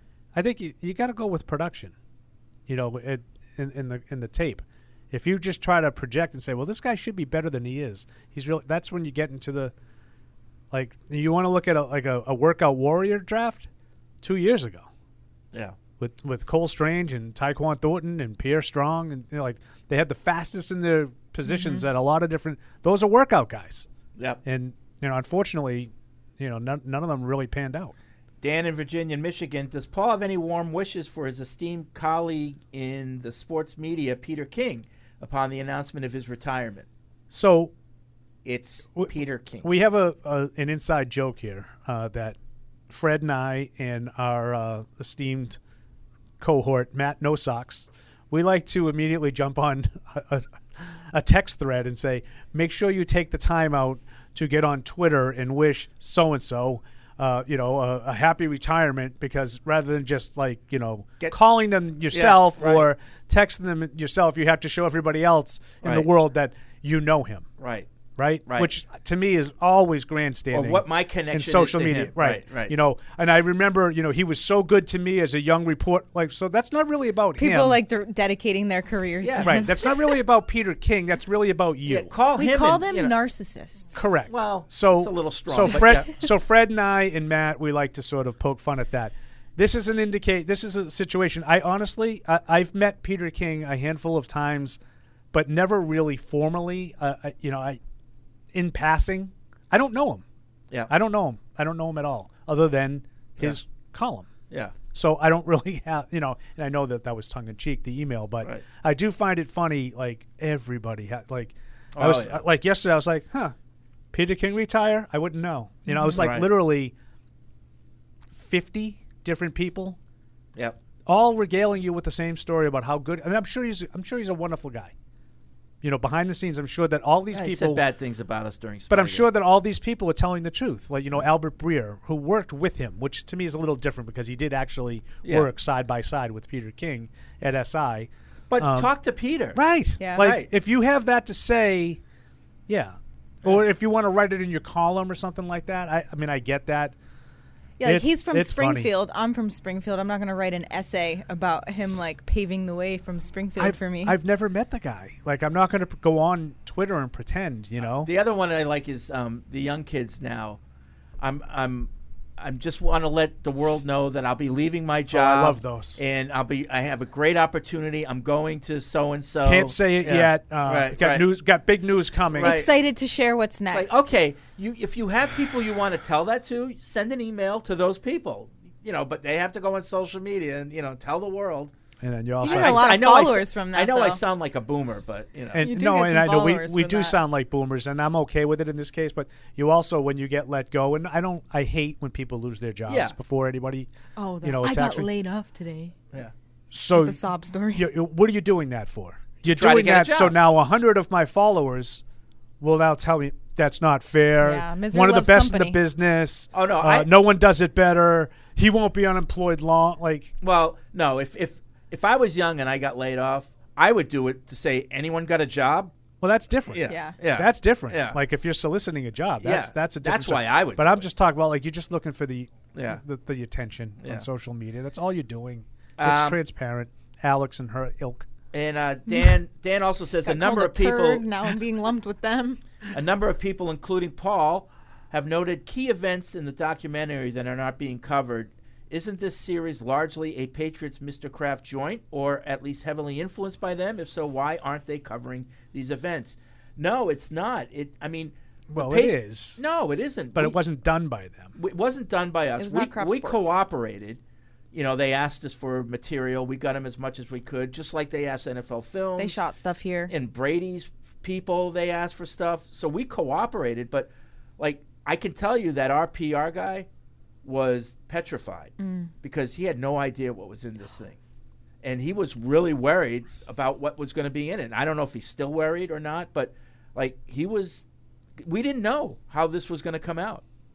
I think you, you got to go with production, you know, it, in, in the in the tape. If you just try to project and say, "Well, this guy should be better than he is," he's really that's when you get into the Like you want to look at a, like a, a workout warrior draft two years ago. Yeah. With with Cole Strange and Tyquan Thornton and Pierre Strong and you know, like they had the fastest in their positions Mhm. at a lot of different. Those are workout guys. Yep. And you know, unfortunately, you know, none, none of them really panned out. Dan in Virginia and Michigan. Does Paul have any warm wishes for his esteemed colleague in the sports media, Peter King, upon the announcement of his retirement? So It's Peter King. We have a, a an inside joke here uh, that Fred and I and our uh, esteemed cohort Matt No Socks, we like to immediately jump on a, a, a text thread and say, make sure you take the time out to get on Twitter and wish so and so. Uh, you know, a, a happy retirement because rather than just like you know calling them yourself right. or texting them yourself, you have to show everybody else in the Right. world that you know him Right. right? Right. Which to me is always grandstanding. Or what my in connection is social to media, him. right. Right, right. You know, and I remember, you know, he was so good to me as a young report. Like, so that's not really about People him. like de- dedicating their careers. to right. him. That's not really about Peter King. That's really about you. call we call them narcissists. Correct. Well, so it's a little strong, So but Fred, yeah. so Fred and I and Matt, we like to sort of poke fun at that. This is an indicate. This is a situation. I honestly, I, I've met Peter King a handful of times, but never really formally. Uh, I, you know, I in passing, I don't know him. Yeah. I don't know him. I don't know him at all, other than his column. Yeah. So I don't really have, you know, and I know that that was tongue in cheek, the email, but Right. I do find it funny. Like everybody had, like, I Oh, was yeah. like yesterday, I was like, huh, Peter King retire? I wouldn't know. You know, I was like Right. literally fifty different people, Yep. all regaling you with the same story about how good. I mean, I'm sure he's, I'm sure he's a wonderful guy. You know, behind the scenes, I'm sure that all these Yeah, he people said bad things about us during. but I'm Spygate. sure that all these people are telling the truth. Like, you know, Albert Breer, who worked with him, which to me is a little different because he did actually Yeah. work side by side with Peter King at SI. But Um, talk to Peter. Right. Yeah. Like, Right. if you have that to say, yeah. Or if you want to write it in your column or something like that, I, I mean, I get that. Yeah, like It's- he's from it's funny. Springfield. I'm from Springfield. I'm not going to write an essay about him like paving the way from Springfield I've, for me. I've never met the guy. Like, I'm not going to go on Twitter and pretend, you know? The other one I like is um, the young kids now. I'm I'm I'm just want to let the world know that I'll be leaving my job. Oh, love those. And I'll be I have a great opportunity. I'm going to so and so. Can't say it yet. Uh, got news. Got big news coming. Excited to share what's next. Like, okay, you if you have people you want to tell that to, send an email to those people. You know, but they have to go on social media and you know tell the world. And then you also get a lot of s- followers from that, I know I though. sound like a boomer, but you know, And no, and I know we, we do that. sound like boomers, and I'm okay with it in this case. But you also, when you get let go, and I don't, I hate when people lose their jobs Yeah. before anybody. oh, the, you know, I it's got actually laid off today. Yeah. so the sob story. you- you- what are you doing that for? You're try to doing get a that so job. now hundred of my followers will now tell me that's not fair. Yeah, misery One of the loves best in company. the business. Oh, no, Uh, I- no one does it better. He won't be unemployed long. Like Well, no. If if if I was young and I got laid off, I would do it to say anyone got a job. Well, that's different. Yeah, yeah. That's different. Yeah. Like if you're soliciting a job, that's Yeah. that's a different. That's why job. I would But I'm just talking about like you're just looking for the Yeah. the, the attention Yeah. on social media. That's all you're doing. It's Um, transparent. Alex and her ilk. And uh, Dan Dan also says a Got number called of a turd, people Now I'm being lumped with them. a number of people, including Paul, have noted key events in the documentary that are not being covered. Isn't this series largely a Patriots Mr. Kraft joint, or at least heavily influenced by them? If so, why aren't they covering these events? No, it's not. It. I mean, the Well, it is. No, it isn't. But We- it wasn't done by them. w- it wasn't done by us. was we not crop we sports. cooperated. You know, they asked us for material. We got them as much as we could, just like they asked NFL Films. They shot stuff here. And Brady's people, they asked for stuff. So we cooperated. But, like, I can tell you that our PR guy was petrified Mm. because he had no idea what was in this thing. And he was really worried about what was going to be in it. I don't know if he's still worried or not, but, like, he was. We didn't know how this was going to come out.